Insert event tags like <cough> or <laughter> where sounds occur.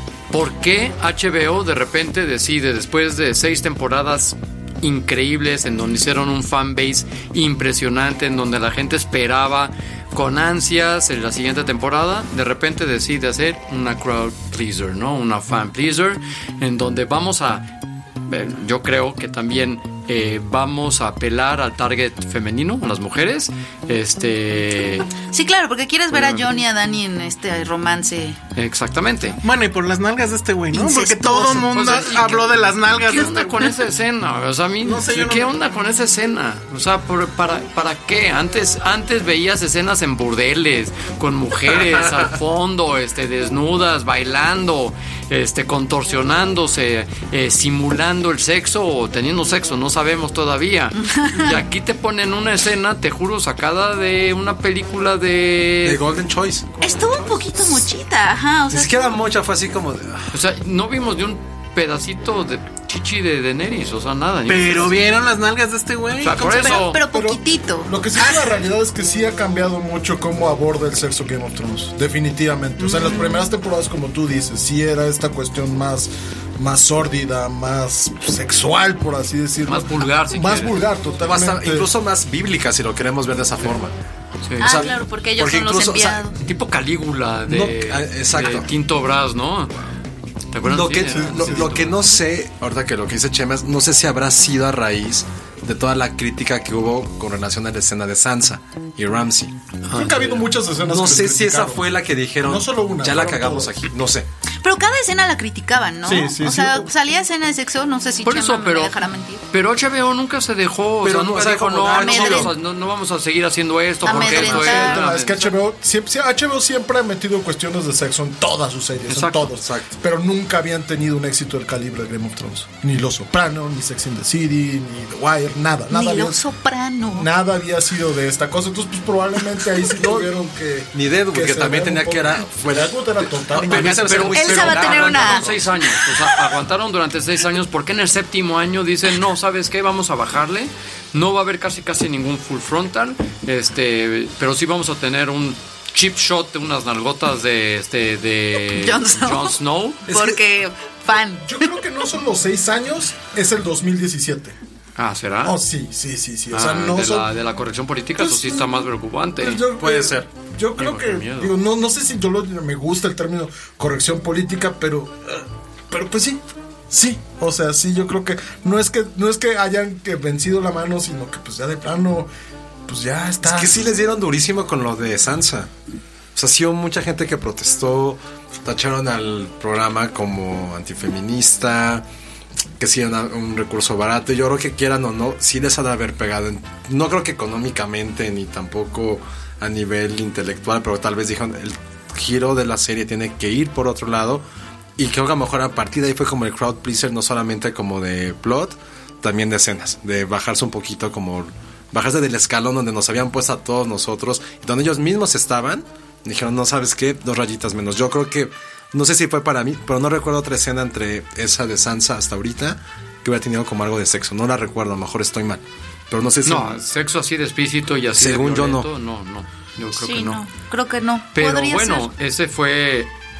¿Por qué HBO de repente decide, después de seis temporadas increíbles, en donde hicieron un fanbase impresionante, en donde la gente esperaba con ansias en la siguiente temporada, de repente decide hacer una crowd pleaser, ¿no? Una fan pleaser, en donde vamos a... bueno, Yo creo que también eh, vamos a apelar al target femenino, a las mujeres. Este, Sí, claro, porque quieres ver a Johnny y a Dani en este romance. exactamente. Bueno, y por las nalgas de este güey, ¿no? Porque Incestuoso. todo el mundo Pues, ¿y habló qué- de las nalgas ¿Qué de este onda con güey. esa escena? O sea, a mí, No sé, yo no- ¿qué onda con esa escena? O sea, ¿por- para, ¿para qué? Antes, antes veías escenas en burdeles, con mujeres <laughs> al fondo, este, desnudas, bailando, este, contorsionándose, eh, simulando el sexo o teniendo sexo, no sabemos todavía. <laughs> Y aquí te ponen una escena, te juro, sacada de una película De de... Golden Choice. Estuvo un poquito mochita, ajá. O Ni sea, siquiera Mocha fue así como de. ah, O sea, no vimos de un pedacito de chichi de Daenerys, o sea, nada. ni un Pero vieron las nalgas de este güey. O sea, ¿Cómo por se- eso- pero, pero Pero poquitito. Lo que sí es la realidad es que sí ha cambiado mucho cómo aborda el sexo Game of Thrones, definitivamente. O sea, en Mm. las primeras temporadas, como tú dices, sí era esta cuestión más, más sórdida, más sexual, por así decirlo. Más vulgar, si Más quieres. vulgar, más- totalmente. incluso más bíblica, si lo queremos ver de esa forma. Sí. ah, o sea, claro, porque ellos porque son incluso, o los sea, enviados. Tipo Calígula de, No, ah, exacto. de Quinto Bras, ¿no? ¿Te acuerdas? Lo Sí, que, era- lo, sí, lo sí. que no sé, ahorita que lo que dice Chema, es, no sé si habrá sido a raíz de toda la crítica que hubo con relación a la escena de Sansa y Ramsey. Creo que ha Ah, habido muchas escenas. No que sé si esa criticaron. fue la que dijeron. No solo una, Ya la fueron cagamos todas. aquí. No sé. Pero cada escena la criticaban, ¿no? Sí, sí, o sí. sea, salía escena de sexo, no sé si Por Chema eso, me pero, dejará mentir. pero HBO nunca se dejó, Pero o sea, no, nunca o sea, dijo, como no, nada, no, no vamos solo- a, no- no vamos a seguir haciendo esto porque esto Amedrentar. es... Ah, es que HBO siempre, sí, HBO siempre ha metido cuestiones de sexo en todas sus series, Exacto, en todos. exacto. Pero nunca habían tenido un éxito del calibre de Game of Thrones. Ni Los Soprano, ni Sex in the City, ni The Wire, nada. nada Ni había- los soprano. nada había sido de esta cosa. Entonces, pues probablemente ahí sí tuvieron que. Ni Deadwood, que también tenía que era- Fue Deadwood era total. Pero- Pero, pero- Elsa va a ya tener una- aguantaron seis años, o sea, aguantaron durante seis años. ¿Por qué en el séptimo año dicen, no, sabes qué, vamos a bajarle? No va a haber casi casi ningún full frontal, este, pero sí vamos a tener un chip shot de unas nalgotas de, este, de Jon Snow. Jon Snow. Porque fan. yo creo que no son los seis años, es el 2017. Ah, ¿será? Oh, sí, sí, sí, sí. O sea, Ah, no de, son- la, de la corrección política, eso Pues, sí está más preocupante. Pues yo- Puede eh, ser. Yo creo Digo, que. qué miedo. digo, no, no sé si yo lo- me gusta el término corrección política, pero. eh, Pero pues sí. Sí, o sea, sí, yo creo que no es que no es que hayan que vencido la mano, sino que pues ya de plano, pues ya Es está. que sí les dieron durísimo con lo de Sansa. O sea, sí hubo mucha gente que protestó, tacharon al programa como antifeminista, que sí era un recurso barato. Yo creo que quieran o no, sí les ha de haber pegado. en- No creo que económicamente ni tampoco a nivel intelectual, pero tal vez dijeron el giro de la serie tiene que ir por otro lado. Y creo que a lo mejor a partir de ahí fue como el crowd pleaser, no solamente como de plot, también de escenas, de bajarse un poquito como bajarse del escalón donde nos habían puesto a todos nosotros, y donde ellos mismos estaban, dijeron, no sabes qué, dos rayitas menos. Yo creo que, no sé si fue para mí, pero no recuerdo otra escena entre esa de Sansa hasta ahorita que hubiera tenido como algo de sexo. No la recuerdo, a lo mejor estoy mal. Pero no sé si... No, sexo así de explícito y así de Según yo, no. violento, no. No, yo creo Sí, que no. Creo que no. Pero Podría bueno, eh, ser. ese fue.